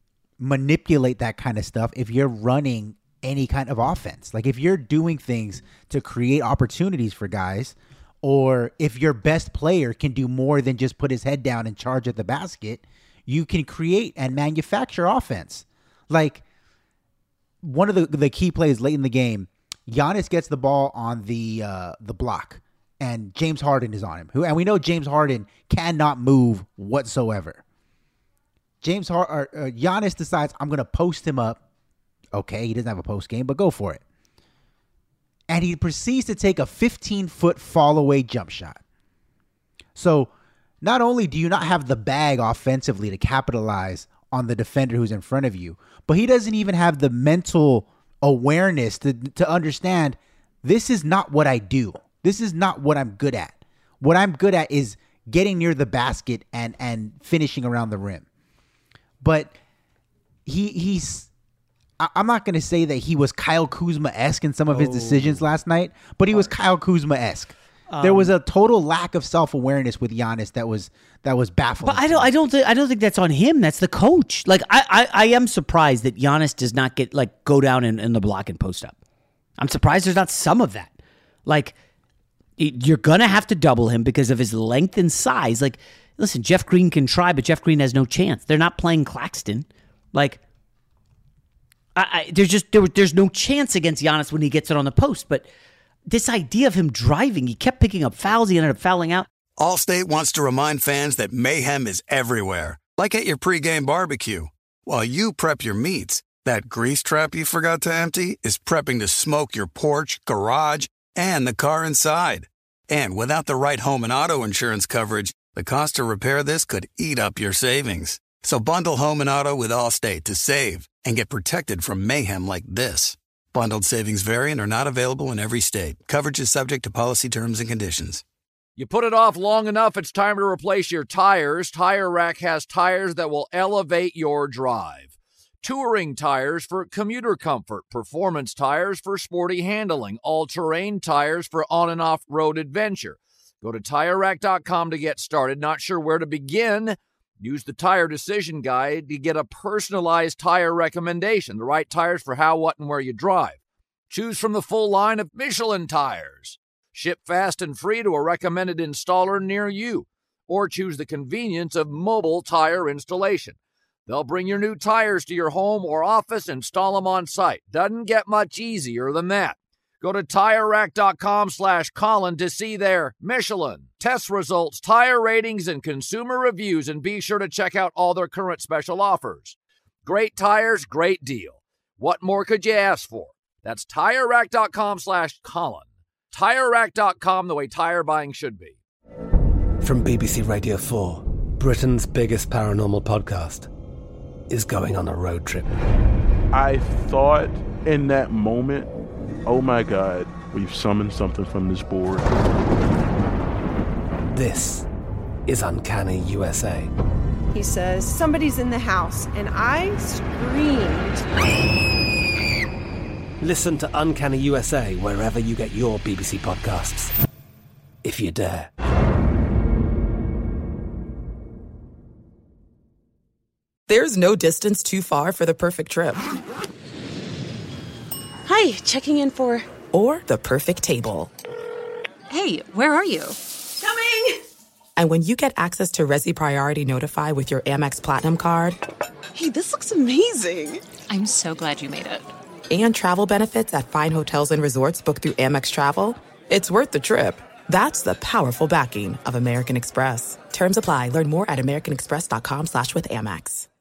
manipulate that kind of stuff if you're running any kind of offense. Like if you're doing things to create opportunities for guys, or if your best player can do more than just put his head down and charge at the basket, you can create and manufacture offense. Like one of the the key plays late in the game, Giannis gets the ball on the uh, the block, and James Harden is on him. Who and we know James Harden cannot move whatsoever. James Har- or, uh, Giannis decides I'm going to post him up. Okay, he doesn't have a post game, but go for it. And he proceeds to take a 15 foot fall away jump shot. So not only do you not have the bag offensively to capitalize on the defender who's in front of you, but he doesn't even have the mental awareness to, to understand this is not what I do. This is not what I'm good at. What I'm good at is getting near the basket and and finishing around the rim. But he he's I- I'm not going to say that he was Kyle Kuzma esque in some of his decisions oh. last night, but he was Kyle Kuzma esque. there was a um, total lack of self awareness with Giannis that was that was baffling. But I don't. I don't. Think, I don't think that's on him. That's the coach. Like I, I, I am surprised that Giannis does not get like go down in, in the block and post up. I'm surprised there's not some of that. Like you're gonna have to double him because of his length and size. Like listen, Jeff Green can try, but Jeff Green has no chance. They're not playing Claxton. Like I, I there's just there, there's no chance against Giannis when he gets it on the post. But this idea of him driving, he kept picking up fouls. He ended up fouling out. Allstate wants to remind fans that mayhem is everywhere, like at your pregame barbecue. While you prep your meats, that grease trap you forgot to empty is prepping to smoke your porch, garage, and the car inside. And without the right home and auto insurance coverage, the cost to repair this could eat up your savings. So bundle home and auto with Allstate to save and get protected from mayhem like this. Bundled savings variant are not available in every state. Coverage is subject to policy terms and conditions. You put it off long enough, it's time to replace your tires. Tire Rack has tires that will elevate your drive. Touring tires for commuter comfort, performance tires for sporty handling, all terrain tires for on and off road adventure. Go to tirerack.com to get started. Not sure where to begin? Use the Tire Decision Guide to get a personalized tire recommendation, the right tires for how, what, and where you drive. Choose from the full line of Michelin tires. Ship fast and free to a recommended installer near you, or choose the convenience of mobile tire installation. They'll bring your new tires to your home or office, and install them on site. Doesn't get much easier than that. Go to TireRack.com slash Colin to see their Michelin, test results, tire ratings, and consumer reviews, and be sure to check out all their current special offers. Great tires, great deal. What more could you ask for? That's TireRack.com slash Colin. TireRack.com, the way tire buying should be. From BBC Radio 4, Britain's biggest paranormal podcast is going on a road trip. I thought in that moment, oh my God, we've summoned something from this board. This is Uncanny USA. He says, Somebody's in the house. And I screamed. Listen to Uncanny USA wherever you get your BBC podcasts, if you dare. There's no distance too far for the perfect trip. Hi, checking in for. Or the perfect table. Hey, where are you? Coming! And when you get access to Resy Priority Notify with your Amex Platinum card Hey, this looks amazing. I'm so glad you made it. and travel benefits at fine hotels and resorts booked through Amex Travel, it's worth the trip. That's the powerful backing of American Express. Terms apply. Learn more at americanexpress.com slash with Amex.